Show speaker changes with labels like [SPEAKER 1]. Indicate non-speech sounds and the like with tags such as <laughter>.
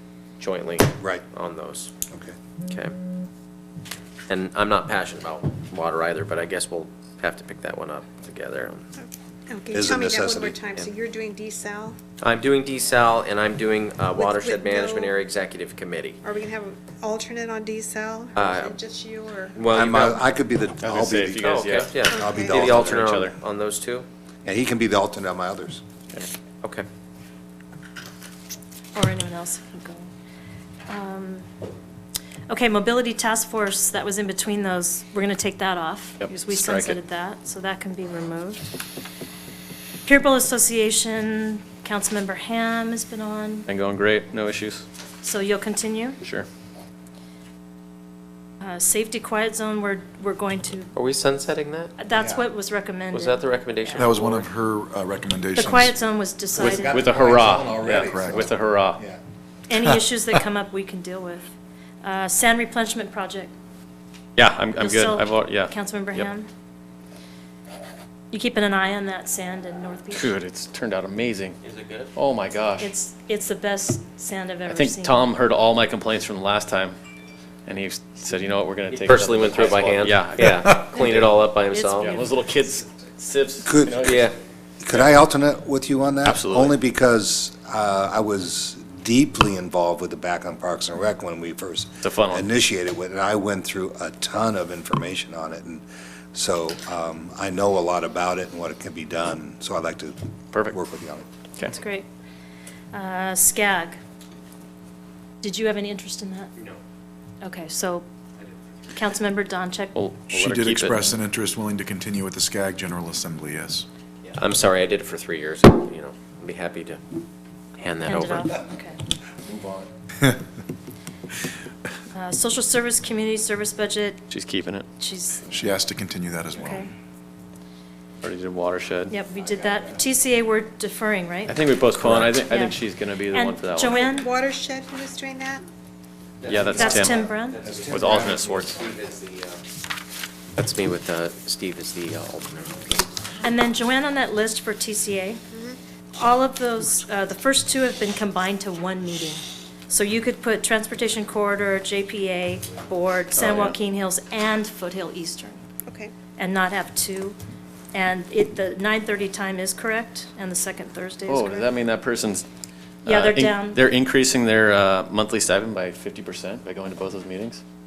[SPEAKER 1] jointly
[SPEAKER 2] right,
[SPEAKER 1] on those.
[SPEAKER 2] okay.
[SPEAKER 1] Okay. And I'm not passionate about water either, but I guess we'll have to pick that one up together.
[SPEAKER 3] Okay,
[SPEAKER 2] Is a
[SPEAKER 3] tell me that one
[SPEAKER 2] necessity.
[SPEAKER 3] more time. So you're doing desal?
[SPEAKER 1] I'm doing desal and I'm doing uh,
[SPEAKER 3] With-
[SPEAKER 1] Watershed
[SPEAKER 3] with no-
[SPEAKER 1] Management Area Executive Committee.
[SPEAKER 3] Are we gonna have an alternate on desal?
[SPEAKER 1] Uh,
[SPEAKER 3] Or is it just you or?
[SPEAKER 1] Well,
[SPEAKER 2] I'm,
[SPEAKER 1] you
[SPEAKER 2] uh,
[SPEAKER 1] got-
[SPEAKER 2] I could be the,
[SPEAKER 4] I
[SPEAKER 2] I'll
[SPEAKER 4] was gonna say,
[SPEAKER 2] be
[SPEAKER 4] if
[SPEAKER 2] the,
[SPEAKER 4] you guys,
[SPEAKER 1] Okay,
[SPEAKER 4] yeah.
[SPEAKER 1] yeah.
[SPEAKER 2] I'll be
[SPEAKER 1] Be
[SPEAKER 2] the
[SPEAKER 1] the alternate
[SPEAKER 4] alternate each
[SPEAKER 1] on
[SPEAKER 4] other.
[SPEAKER 1] on those two?
[SPEAKER 2] and he can be the alternate on my others.
[SPEAKER 1] Okay.
[SPEAKER 5] or anyone else can go. Um, Okay, Mobility Task Force, that was in between those, we're going to take that off.
[SPEAKER 4] Yep,
[SPEAKER 5] Because we
[SPEAKER 4] strike it.
[SPEAKER 5] sunsetted that, so that can be removed. Peer Bowl Association, Councilmember Ham has been on,
[SPEAKER 4] Been going great, no issues,
[SPEAKER 5] so you'll continue.
[SPEAKER 4] sure.
[SPEAKER 5] Uh, Safety Quiet Zone, we're, we're going to,
[SPEAKER 1] Are we sunsetting that?
[SPEAKER 5] that's what was recommended.
[SPEAKER 1] Was that the recommendation?
[SPEAKER 5] Yeah.
[SPEAKER 6] That was one of her uh,
[SPEAKER 5] The
[SPEAKER 6] recommendations.
[SPEAKER 5] Quiet Zone was decided.
[SPEAKER 4] With a hurrah, yeah, with a hurrah.
[SPEAKER 2] Yeah.
[SPEAKER 5] Any issues
[SPEAKER 4] <laughs>
[SPEAKER 5] that come up, we can deal with. Uh, Sand Replenishment Project,
[SPEAKER 4] Yeah, I'm, I'm
[SPEAKER 5] You'll
[SPEAKER 4] good,
[SPEAKER 5] still-
[SPEAKER 4] I've, al- yeah.
[SPEAKER 5] Councilmember
[SPEAKER 4] Yep.
[SPEAKER 5] Ham? You keeping an eye on that sand in North Beach?
[SPEAKER 4] Good, it's turned out amazing.
[SPEAKER 1] Is it good?
[SPEAKER 4] Oh my gosh.
[SPEAKER 5] It's, it's the best sand I've
[SPEAKER 4] I
[SPEAKER 5] ever seen.
[SPEAKER 4] think Tom heard all my complaints from the last time, and he said, you know what, we're gonna take. it up
[SPEAKER 1] Personally
[SPEAKER 4] to
[SPEAKER 1] went
[SPEAKER 4] the
[SPEAKER 1] through it by
[SPEAKER 4] highest
[SPEAKER 1] hand?
[SPEAKER 4] level." Yeah. I got it.
[SPEAKER 1] Yeah, <laughs> cleaned it all up by
[SPEAKER 5] It's
[SPEAKER 1] himself.
[SPEAKER 4] Yeah, those little kids sips.
[SPEAKER 2] Good.
[SPEAKER 4] you know,
[SPEAKER 1] Yeah.
[SPEAKER 2] Could I alternate with you on that?
[SPEAKER 4] Absolutely.
[SPEAKER 2] Only because uh, I was deeply involved with the back on Parks and Rec when we first
[SPEAKER 4] It's a fun one.
[SPEAKER 2] initiated with it, and I went through a ton of information on it, and so um, I know a lot about it and what it can be done, so I'd like to
[SPEAKER 4] Perfect.
[SPEAKER 2] work with you on it.
[SPEAKER 4] Okay.
[SPEAKER 5] It's great. Uh, SCAG. Did you have any interest in that? No. Okay, so, Councilmember Doncheck?
[SPEAKER 4] We'll- we'll let
[SPEAKER 6] She
[SPEAKER 4] her
[SPEAKER 6] did
[SPEAKER 4] keep it.
[SPEAKER 6] express an interest willing to continue with the SCAG General Assembly, yes.
[SPEAKER 1] I'm sorry, I did it for three years, you know, I'd be happy to hand that
[SPEAKER 5] Hand it
[SPEAKER 1] over.
[SPEAKER 5] off, <laughs> okay. <laughs> Uh, Social service, community service budget,
[SPEAKER 4] She's keeping it.
[SPEAKER 5] she's,
[SPEAKER 6] She asked to continue that as well.
[SPEAKER 5] okay.
[SPEAKER 4] Already did watershed.
[SPEAKER 5] Yep, we did that. TCA, we're deferring, right?
[SPEAKER 4] I think we postponed. I think, I think
[SPEAKER 5] Yeah.
[SPEAKER 4] she's gonna be the one for that
[SPEAKER 5] And
[SPEAKER 4] one.
[SPEAKER 5] Joanne?
[SPEAKER 3] Watershed, who was doing that?
[SPEAKER 4] Yeah, that's
[SPEAKER 5] That's Tim
[SPEAKER 4] Tim.
[SPEAKER 5] Brown?
[SPEAKER 4] With alternate Swartz.
[SPEAKER 1] That's me with, uh, Steve as the uh, alternate.
[SPEAKER 5] And then Joanne on that list for TCA,
[SPEAKER 4] Mm-hmm.
[SPEAKER 5] all of those, uh, the first two have been combined to one meeting. So you could put Transportation Corridor, JPA, Board, San
[SPEAKER 4] Oh, yeah.
[SPEAKER 5] Joaquin Hills, and Foothill Eastern,
[SPEAKER 3] Okay.
[SPEAKER 5] and not have two. And it, the 9:30 time is correct, and the second Thursday is
[SPEAKER 4] Oh, does that
[SPEAKER 5] correct.
[SPEAKER 4] mean that person's?
[SPEAKER 5] Yeah,
[SPEAKER 4] uh,
[SPEAKER 5] they're
[SPEAKER 4] in-
[SPEAKER 5] down.
[SPEAKER 4] They're increasing their uh, monthly stipend by fifty percent by going to both those meetings?